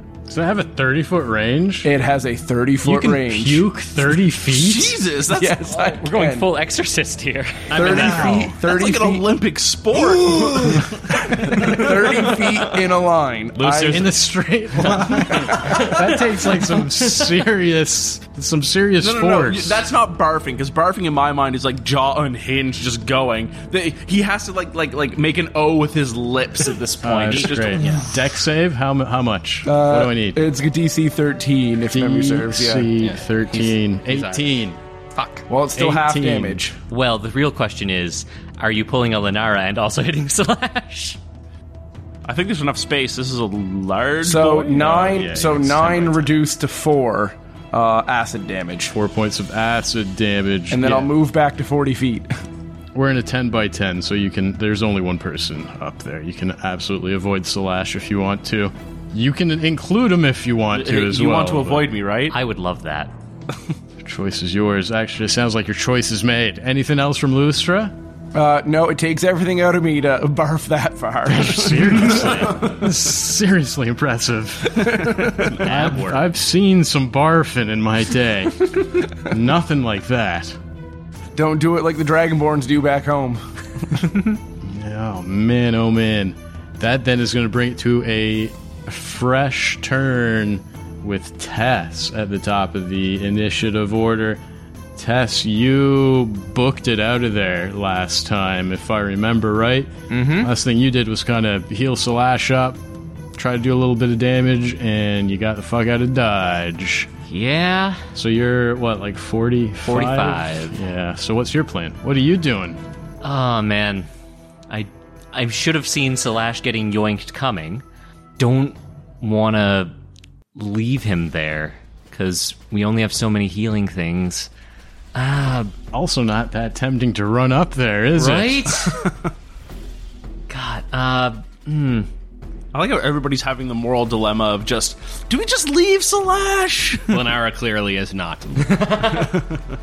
Does it have a thirty foot range? It has a 30 foot you can range. puke thirty feet. Jesus, that's, Yes, I We're Going full exorcist here. 30 feet, 30 that's like an feet, Olympic sport. 30 feet in a line. I- in the straight line. that takes like some serious, some serious No, no, no, force. That's not barfing because barfing in my mind is like jaw unhinged, just going. They, he has to like like like make an O with his lips at this Uh, point. that's He's just- great. Deck save. How mu- how much? what do I need? It's DC 13, if Uh, memory serves. Yeah. DC 13, 18. Fuck. Well, it's still half 18. damage. Well, the real question is are you pulling a Lenara and also hitting Slash? I think there's enough space. This is a large. So boy. nine. yeah, yeah, so it's nine ten by reduced to four uh, acid damage, Four points of acid damage. and then Yeah. I'll move back to forty feet. We're in a 10 by 10, so you can. There's only one person up there. You can absolutely avoid Slash if you want to. You can include him if you want to as you well. want to but avoid me, right? I would love that. your Choice is yours. Actually, it sounds like your choice is made. Anything else from Lustra? Uh, no, it takes everything out of me to barf that far. Seriously, seriously impressive. I've, I've seen some barfing in my day. Nothing like that. Don't do it like the Dragonborns do back home. Oh man, oh man. That then is going to bring it to a fresh turn with Tess at the top of the initiative order. Tess, you booked it out of there last time, if I remember right. Mm-hmm. Last thing you did was kind of heal slash up, try to do a little bit of damage, and you got the fuck out of dodge. Yeah. So you're, what, like 40? 45. Yeah. So what's your plan? What are you doing? Oh, man. I, I should have seen Slash getting yoinked coming. Don't want to leave him there because we only have so many healing things. Also, not that tempting to run up there, is it? Right? God. Uh, I like how everybody's having the moral dilemma of just do we just leave Slash? Lenara clearly is not.